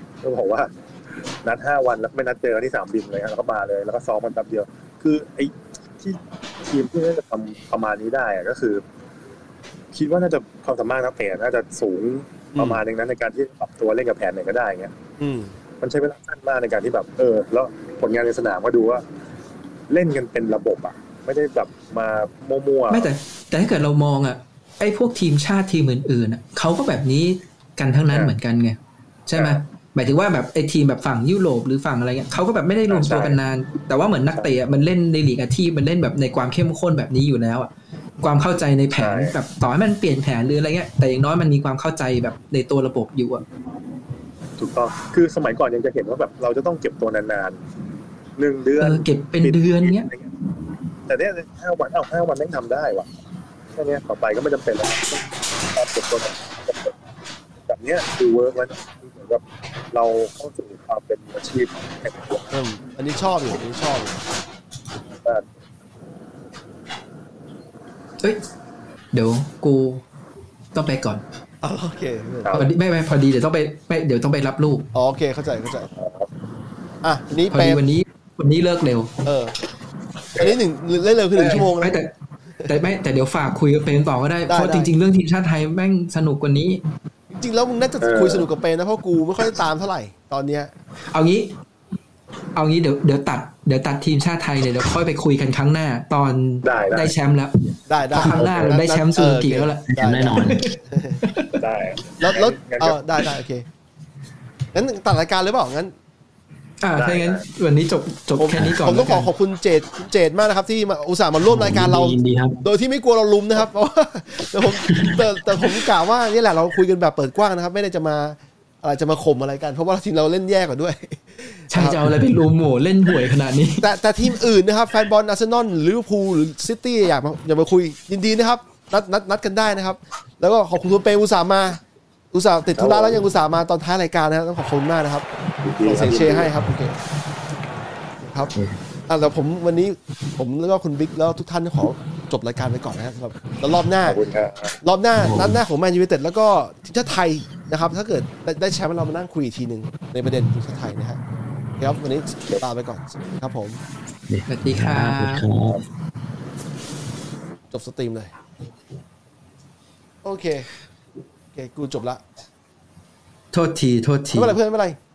ก็บอกว่า นัดห้าวันแล้วไม่นัดเจอกันที่สนามบินเลยนะแล้วก็มาเลยแล้วก็ซ้อมกันแป๊บเดียว คือไอ้ที่ทีมที่น่าจะทำประมาณนี้ได้อะก็คือ คิดว่าน่าจะความสามารถนักเตะน่าจะสูงประมาณหนึงนะในการที่ปรับตัวเล่นกับแผนไหนก็ได้เงี้ย อืม มันใช้เวลาสั้นมากในการที่แบบ เออ แล้วผลงานในสนามก็ดูว่า เล่นกันเป็นระบบอ่ะ ไม่ได้แบบมามั่วๆ ไม่แต่ แต่ถ้าเกิดเรามองอ่ะไอ้พวกทีมชาติทีมอื่นๆอะเขาก็แบบนี้กันทั้งนั้นเหมือนกันไงใช่ไหมหมายถึงว่าแบบไอ้ทีมแบบฝั่งยุโรปหรือฝั่งอะไรเงี้ยเขาก็แบบไม่ได้รวมตัวกันนาน แต่ว่าเหมือนนักเตะอะมันเล่นในลีกอาชีพมันเล่นแบบในความเข้มข้นแบบนี้อยู่แล้วอ่ะความเข้าใจในแผนแบบต่อให้มันเปลี่ยนแผนหรืออะไรเงี้ยแต่อย่างน้อยมันมีความเข้าใจแบบในตัวระบบอยู่อ่ะ ถูกต้อง คือสมัยก่อนยังจะเห็นว่าแบบเราจะต้องเก็บตัวนานๆหนึ่งเดือน เออเก็บเป็นเดือนเนี้ย แต่เนี่ยห้าวันเอ้าห้าวันแม่งทำได้ว่ะแค่เนี้ยต่อไปก็ไม่จำเป็นแล้วการเก็บตัวแบบเนี้ยคือเวิร์กแล้วนะเหมือนแบบเราเข้าสู่ความเป็นมืออาชีพแข่งขัน อืมอันนี้ชอบอยู่อันนี้ชอบอยู่ เอ้ยเดี๋ยวกูต้องไปก่อน อ๋อโอเคไม่เป็นไร พอดีไม่ไม่พอดีเดี๋ยวต้องไปไม่เดี๋ยวต้องไปรับลูก อ๋อโอเคเข้าใจเข้าใจ อ่ะทีนี้ พอ เป็ ดี น วันนี้วันนี้เลิกเร็ว เอออันนี้หนึ่งเล่นเร็วคือหนึ่งชั่วโมงนะ ไม่แต่แต่ไม่แต่เดี๋ยวฝากคุยกับเปรมต่อก็ได้ ได้ เพราะ ได้ จริง ๆ เรื่องทีมชาติไทยแม่งสนุกกว่านี้ จริงๆแล้วมึงน่าจะคุยสนุกกับเปนนะเพราะกูไม่ค่อยได้ตามเท่าไหร่ตอนเนี้ย เอางี้ เอางี้เดี๋ยวเดี๋ยวตัดเดี๋ยวตัดทีมชาติไทยเนี่ยเดี๋ยวค่อยไปคุยกันครั้งหน้า ตอน ได้ได้ ได้แชมป์แล้ว ได้ได้ เพราะครั้งหน้าเราได้แชมป์ซูซูกิแล้วล่ะ ได้ได้ แน่นอน ได้ แล้วแล้ว งั้น เอ ก็ อได้ได้โอเคงั้นตัดรายการเลยเปล่างั้น อ่า ได้ ถ้างั้น ได้ วันนี้จบจบ ผม แค่นี้ก่อน ผมต้องขอ แล้ว ข กัอนบคุณเจดคุณเจดมากนะครับ ที่มาอุตส่าห์มาร่วมรายการเรา ยินดีครับ โดยที่ไม่กลัวเราลุมนะครับ เพราะ ว่าแต่ผมแต่แต่ผมกล่าวว่านี่แหละเราคุยกันแบบเปิดกว้างนะครับ ไม่ได้จะมาอะไรจะมาข่มอะไรกัน เพราะว่าทีมเราเล่นแย่กว่าด้วย ใช่จะเอาอะไรไปรูมโหมเล่นหวยขนาดนี้ แต่แต่ทีมอื่นนะครับแฟนบอลอาร์เซนอลลิเวอร์พูลหรือซิตี้อยากมาอยากมาคุยยินดีนะครับ นัดนัดนัดกันได้นะครับ แล้วก็ขอบคุณคุณเปรมอุตส่าห์มา อุตส่าห์ติดธุระแล้วยังอุตส่าห์มาตอนท้ายรายการนะครับต้องขอบคุณมากนะครับส่งเสียงเชียร์ให้ครับโอเคครับอ่ะแต่ผมวันนี้ผมแล้วก็คุณบิ๊กแล้วทุกท่านขอจบรายการไปก่อนนะครับแล้วรอบหน้า ขอบคุณครับ รอบหน้านัดหน้าของแมนยูไนเต็ดแล้วก็ทีมชาติไทยนะครับ ถ้าเกิดได้ได้แชมป์เรามานั่งคุยอีกทีหนึ่งในประเด็นทีมชาติไทยนะฮะโอเคครับวันนี้ลาไปก่อนสวัสดีครับผม สวัสดีครั ขอบคุณ บ ครับ จบสตรีมเลย โอเค โอเค กูจบละ โทษทีโทษที ไม่เป็นไรเพื่อนไม่เป็นไร